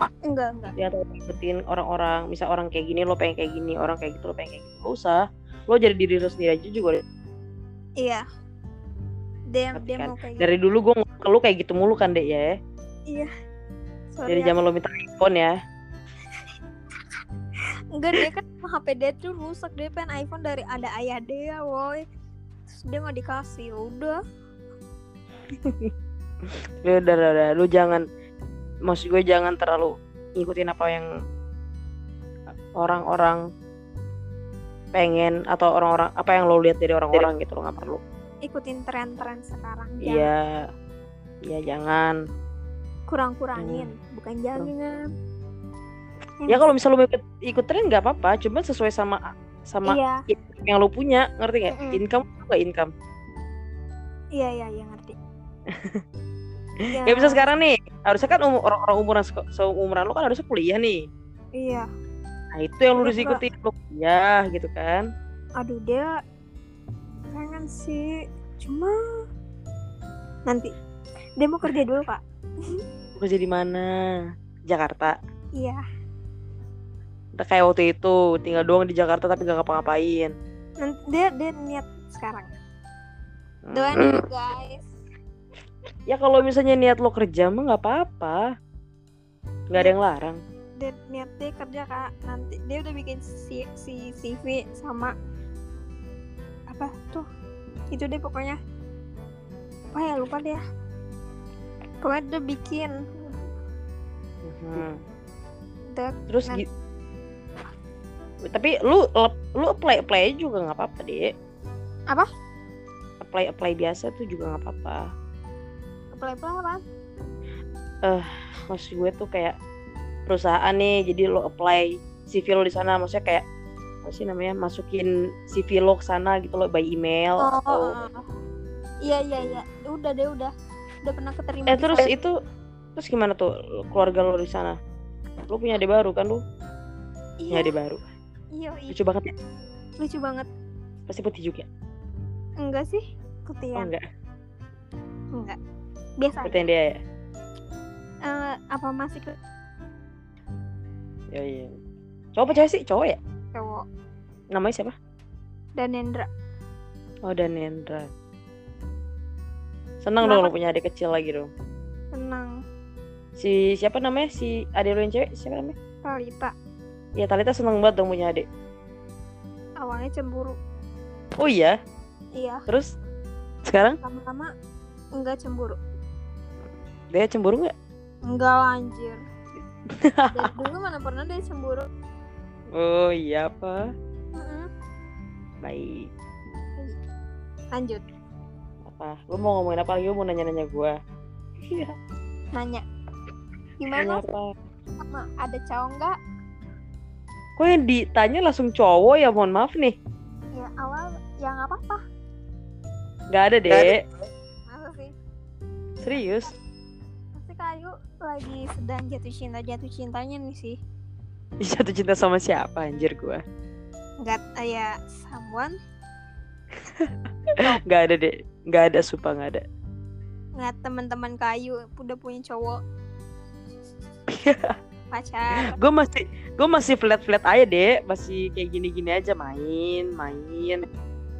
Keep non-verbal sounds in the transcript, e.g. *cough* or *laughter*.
enggak enggak ya atau ngikutin orang-orang misal orang kayak gini lo pengen kayak gini orang kayak gitu lo pengen kayak gitu gak usah lo jadi diri lo sendiri aja juga deh. iya dia Tapi dia kan mau kayak gitu dari dulu gue ngomong ke lo kayak gitu mulu kan dek ya Sorry dari ya. zaman lo minta iPhone ya Enggak dia kan HP dia tuh rusak dia pengen iPhone dari ada ayah dia woi terus dia nggak dikasih udah Ya udah udah, udah. lu jangan maksud gue jangan terlalu ngikutin apa yang orang-orang pengen atau orang-orang apa yang lo lihat dari orang-orang gitu lo nggak perlu ikutin tren-tren sekarang jangan iya iya jangan kurang-kurangin bukan jangan Hmm. ya kalau misal lo mau ikut ikut tren nggak apa-apa cuman sesuai sama sama iya income yang lo punya ngerti nggak Mm-mm. income atau nggak income iya iya iya *laughs* ngerti nggak Iya, Ya, bisa sekarang nih harusnya kan umur orang-orang umuran seko- seumuran lo kan harusnya kuliah nih iya nah itu yang lo Udah harus tua. ikutin lo kuliah gitu kan aduh dia pengen sih cuma nanti dia mau kerja dulu kak Lo kerja di mana Jakarta iya Udah kayak waktu itu tinggal doang di Jakarta tapi gak ngapa-ngapain. nanti dia dia niat sekarang doain Mm. ya guys Ya kalau misalnya niat lo kerja mah nggak apa-apa. Nggak ada yang larang. dia niat dia kerja kak nanti dia udah bikin si, si CV sama apa tuh itu deh pokoknya apa ya lupa deh pokoknya dia bikin Mhm. Udah, Terus Nah. gi- tapi lu lep- lu apply apply juga nggak apa-apa deh. Apa? Apply apply biasa tuh juga nggak apa-apa. apply apply apa Maksud gue tuh kayak perusahaan nih jadi lo apply CV lo di sana maksudnya kayak apa sih namanya masukin CV lo ke sana gitu lo by email oh, atau iya iya iya udah deh udah udah pernah keterima Eh di- terus itu terus gimana tuh lu- keluarga lo di sana? Lo punya adik baru kan lu? Punya iya adik baru. iya iya Lucu banget ya. lucu banget Pasti putih juga. enggak sih Oh kutian enggak, enggak biasa aja. putih yang dia ya. Eh, apa masih ke Ya iya. Cowok apa cewek sih? Cowok ya? cowok Namanya siapa? dan Nendra Oh Danendra. Senang dong Kenapa? lo punya adik kecil lagi dong. tenang Si siapa namanya? Si adik lo yang cewek siapa namanya? Talita Ya Talita senang banget dong punya adik. awalnya cemburu Oh iya, iya terus sekarang lama-lama enggak cemburu dia cemburu nggak? enggak lah, anjir *laughs* Dari dulu mana pernah dia cemburu Oh iya apa? Mm-mm. Baik. lanjut Apa? Lo mau ngomongin apa lagi? Lo mau nanya-nanya gue? Iya. nanya Nanya gimana apa? sama ada cowok nggak Kok yang ditanya langsung cowok ya mohon maaf nih ya awal ya nggak apa-apa Gak ada deh Nggak masa sih Serius pasti kayu lagi sedang jatuh cinta jatuh cintanya nih sih Jatuh cinta sama siapa anjir gua nggak eh, ya someone Gak Ah, ada deh Gak ada sumpah gak ada nggak teman-teman kayu udah punya *laughs* cowok pacar Gue masih Gue masih flat-flat aja deh Masih kayak gini-gini aja Main Main